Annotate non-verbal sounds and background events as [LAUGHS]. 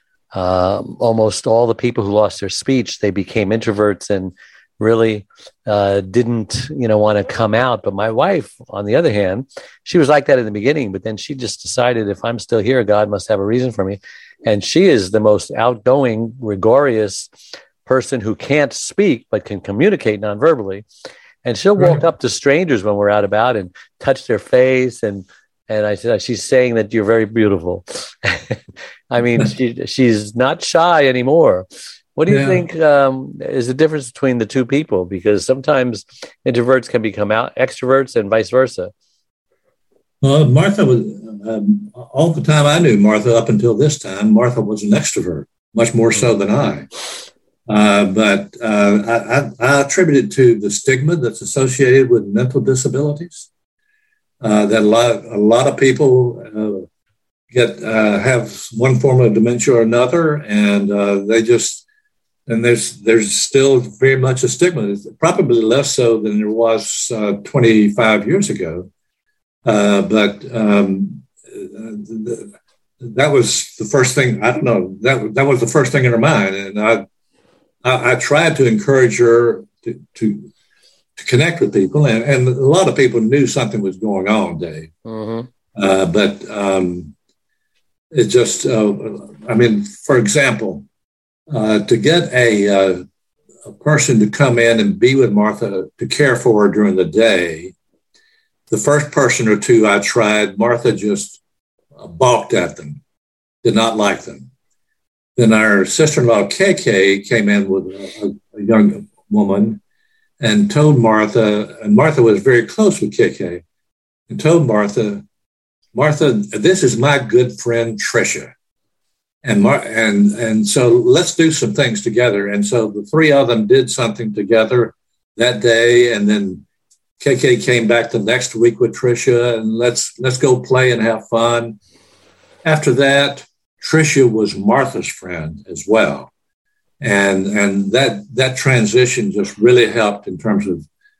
uh, almost all the people who lost their speech they became introverts and really uh, didn't you know want to come out. But my wife, on the other hand, she was like that in the beginning, but then she just decided if I'm still here, God must have a reason for me, and she is the most outgoing, gregarious person who can't speak but can communicate non-verbally and she'll walk right. up to strangers when we're out about and touch their face and and I said she's saying that you're very beautiful. [LAUGHS] I mean, she she's not shy anymore. What do you yeah. think um, is the difference between the two people? Because sometimes introverts can become out extroverts and vice versa. Well, Martha was um, all the time I knew Martha up until this time. Martha was an extrovert, much more so than I. Uh, but uh, I, I, attribute it to the stigma that's associated with mental disabilities. Uh, that a lot, a lot of people uh, get uh, have one form of dementia or another, and they just and there's there's still very much a stigma. Probably less so than there was 25 years ago, but um, the, that was the first thing. I don't know. That that was the first thing in her mind, and I I, I tried to encourage her to, to, to connect with people, and, and, a lot of people knew something was going on, Dave. Mm-hmm. Uh, but um, it just, uh, I mean, for example, uh, to get a, uh, a person to come in and be with Martha to care for her during the day, the first person or two I tried, Martha just balked at them, did not like them. Then our sister-in-law KK came in with a, a, young woman and told Martha, and Martha was very close with KK, and told Martha, Martha, this is my good friend Trisha. And, Mar- and, and so let's do some things together. And so the three of them did something together that day. And then KK came back the next week with Trisha and let's, let's go play and have fun. After that, Tricia was Martha's friend as well. And, and that, that transition just really helped in terms of